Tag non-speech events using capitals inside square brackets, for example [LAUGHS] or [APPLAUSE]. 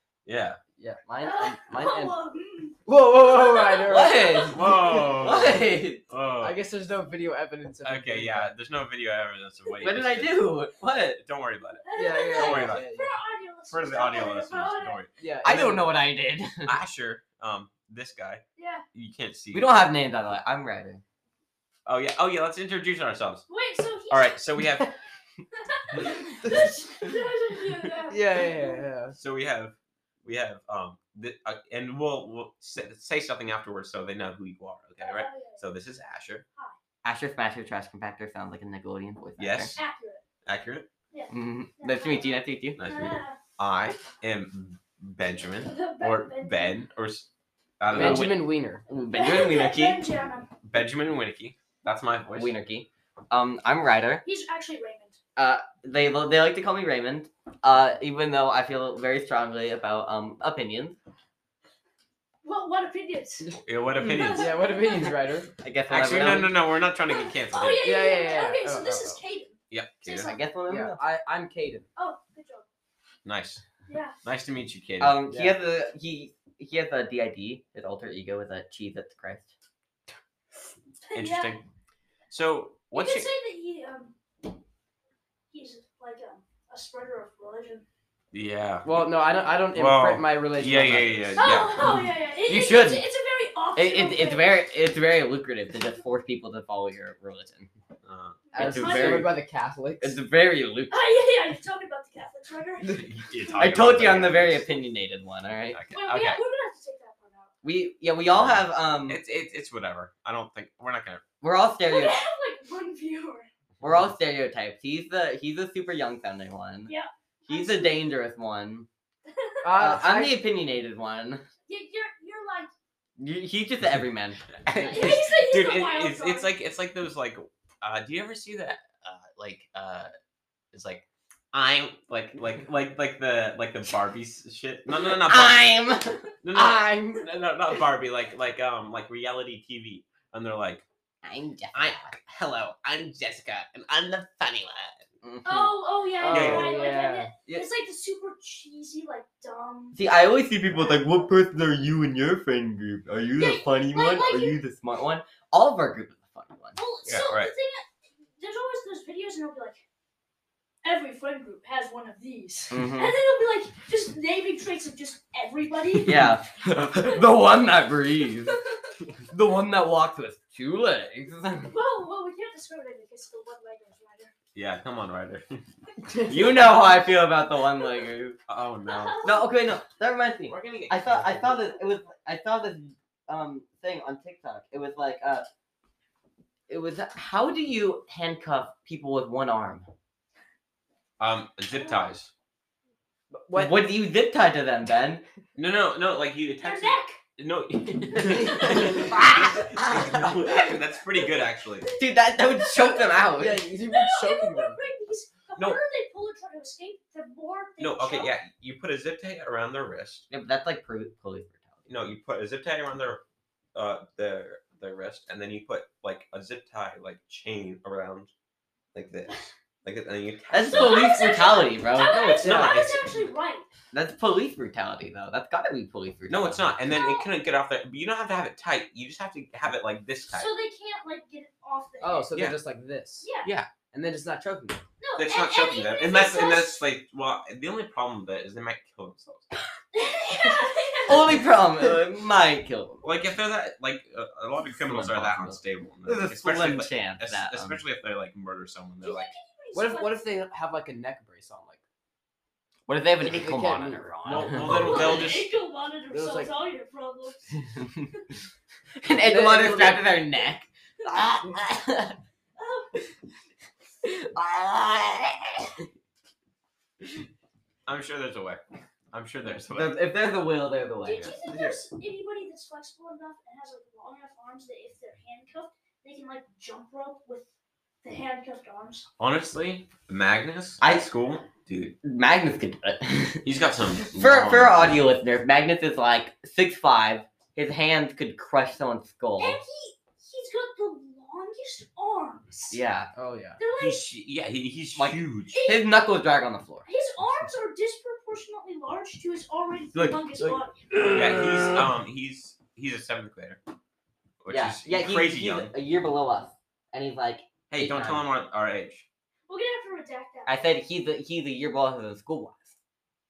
Yeah. Yeah, [LAUGHS] mine Uh, and mine and whoa, mm. [LAUGHS] whoa, whoa, whoa, [LAUGHS] Ryder. What? Whoa. What? Whoa. I guess there's no video evidence. Of it. okay. Yeah. There's no video evidence of what. you What did I just do? What? Don't worry about it. Yeah, yeah, Don't worry yeah, about yeah, hmm. [LAUGHS] For audio listeners. For the don't audio worry listeners, about don't it. worry. yeah. Yeah, I and don't then- know what I did. Asher, um, this guy, Yeah. you can't see. [LAUGHS] We don't have names by the way. I'm Ryder. Oh yeah. Oh yeah. Let's introduce ourselves. Wait. So he. All right. So we have. Yeah, yeah, yeah, yeah. so we have. We have. Um. Th- uh, and we'll we'll say, say something afterwards so they know who you are. Okay. Right. So this is Asher. Asher Smasher Trash Compactor sounds like a Nickelodeon voice. actor. Yes. Accurate. Accurate. Mhm. Nice to meet you. Nice to meet you. Nice to meet you. Ah, I am Uh, Benjamin the Ben- or Ben or s- I don't know. Benjamin Weiner. Ooh, Benjamin [LAUGHS] Wienerkey. Benjamin. Benjamin and Winicky. That's my voice. Wienerkey. Um, I'm Ryder. He's actually Raymond. They lo- they like to call me Raymond. Uh, even though I feel very strongly about um opinions. What? What opinions? Yeah, What opinions? Yeah, what opinions, Ryder? I guess we'll Actually, never no, know. no, no. We're not trying to [LAUGHS] get canceled. Oh here. yeah, yeah, Yeah, yeah. yeah, yeah. Okay, so Oh, this oh, is oh. Caden. Yep. So Kaden. it's I guess we'll never Yeah, know. I I'm Caden. Oh, good job. Nice. Yeah. Nice to meet you, Kaden. Um, he Yeah. has a he he has a DID. His alter ego is a cheese that's Christ. Interesting. So Yeah. You what's could your, say that he um he's like um, a spreader of religion. yeah. Well, no, I don't. I don't Well, imprint my relation. Yeah, on yeah, others. Uh, yeah, yeah. Oh, oh yeah, yeah. It, You it's- should. It's, it's a very optional. It, it, it's thing. very it's very lucrative to just force people to follow your religion. Uh, [LAUGHS] As It's discovered very- by the Catholics. It's very lucrative. Oh yeah, yeah. You're talking about the Catholics, right? Wait, you're talking I told about you I'm the that. very opinionated one. All right. Okay. we, are gonna okay. have to take that one out. We yeah we all have um It's it's it's whatever. I don't think we're not [LAUGHS] gonna. we're all We're gonna stereo have like one viewer. we're all stereotyped. He's the he's the super young sounding one. Yeah. He's the dangerous one. Uh, Uh, I'm I- [LAUGHS] the opinionated one. You, you're you're like You- He's just the [LAUGHS] everyman. he's, the- he's [LAUGHS] Dude, the it, wild it's it's card. like it's like those like. Uh, do you ever see that? Uh, like uh, it's like I'm like like like like the like the Barbie s- shit. No, no, no, not Barbie. [LAUGHS] I'm I'm. No, no, no, no, not Barbie. Like like um like reality TV, and they're like, I'm just I hello, I'm Jessica, and I'm the funny one. Mm-hmm. Oh, oh yeah, yeah, Yeah, right. Like, yeah. and it- Hmm. Yeah. It's like the super cheesy, like dumb. See, I always see people like, "What person are you in your friend group? Are you the Yeah, funny like- one? like Are you- you the smart one?" All of our group is the funny one. Well, Yeah, so right. the thing, there's always those videos, and I'll be like, every friend group has one of these. And Mhm. then it'll be like just naming traits of just everybody. Yeah. [LAUGHS] the one that breathes. the one that walks with two legs. [LAUGHS] Well, well, we can't discriminate against the one-leggers, right? Yeah, come on, Ryder. [LAUGHS] [LAUGHS] You know how I feel about the one legger. Oh [LAUGHS] no. No, okay, no. That reminds me. We're gonna get I thought I saw this. It was I saw this um thing on TikTok. It was like uh, it was how do you handcuff people with one arm? Um, zip ties. What, do you zip tie to them, Ben? No, no, no. Like you Their attach. neck. it- [LAUGHS] No. [LAUGHS] That's pretty good, actually. Dude, that that would choke them out. Yeah, you No, were it choking won't them. break because the No. harder they pull and try to escape, the more they No, okay, choke. yeah. You put a zip tie around their wrist. Yeah, but that's like pro- police brutality. No, you put a zip tie around their, uh, their their wrist, and then you put like a zip tie like chain around, like this, like this, and then you. attach That's them. police brutality, bro. I- No, it's I- not. I was actually right. That's police brutality, though. That's gotta be police brutality. No, it's not. And then it couldn't get off there. But you don't have to have it tight. You just have to have it like this So tight. they can't like get off the. Oh, so Yeah. they're just like this. Yeah. And then it's not choking them. No. That's and- not and choking even them. if Unless, it [LAUGHS] unless, like, well, the only problem with that is they might kill themselves. does- [LAUGHS] Only problem, uh, might kill them. Like, if they're that, like, a, a lot of criminals are that possible. unstable. and There's a especially, slim if, chance es- that. um, especially if they, like, murder someone. They're like, What if what if they have like a neck brace on? Like what if they have an They ankle can't monitor on? [LAUGHS] Well- well, Well, they'll- they'll an just- ankle monitor It was solves like- all your problems. An ankle They- monitor they- strapped to their [LAUGHS] neck. Um, I'm sure there's a way. I'm sure there's a way. There's- if there's a will, there's a do do way. you think there's anybody that's flexible enough and has like long enough arms that if they're handcuffed, they can like jump rope with the handcuffed arms? Honestly, Magnus, I- at school, dude, Magnus could do [LAUGHS] it. he's got some. for long- for our audio listeners, Magnus is like six five. His hands could crush someone's skull. And he he's got the longest arms. Yeah. oh yeah. They're like He's, hu- yeah, he, he's Like- huge. His knuckles drag on the floor. his arms are disproportionately large to his already Look, humongous look. body. Yeah, he's, um, he's, he's a seventh grader. Which yeah. is yeah. he- crazy he's young. A year below us, and he's like, Hey, don't tell him our, our age. We're gonna have to redact that. I said he's a, he's a year below us in school wise.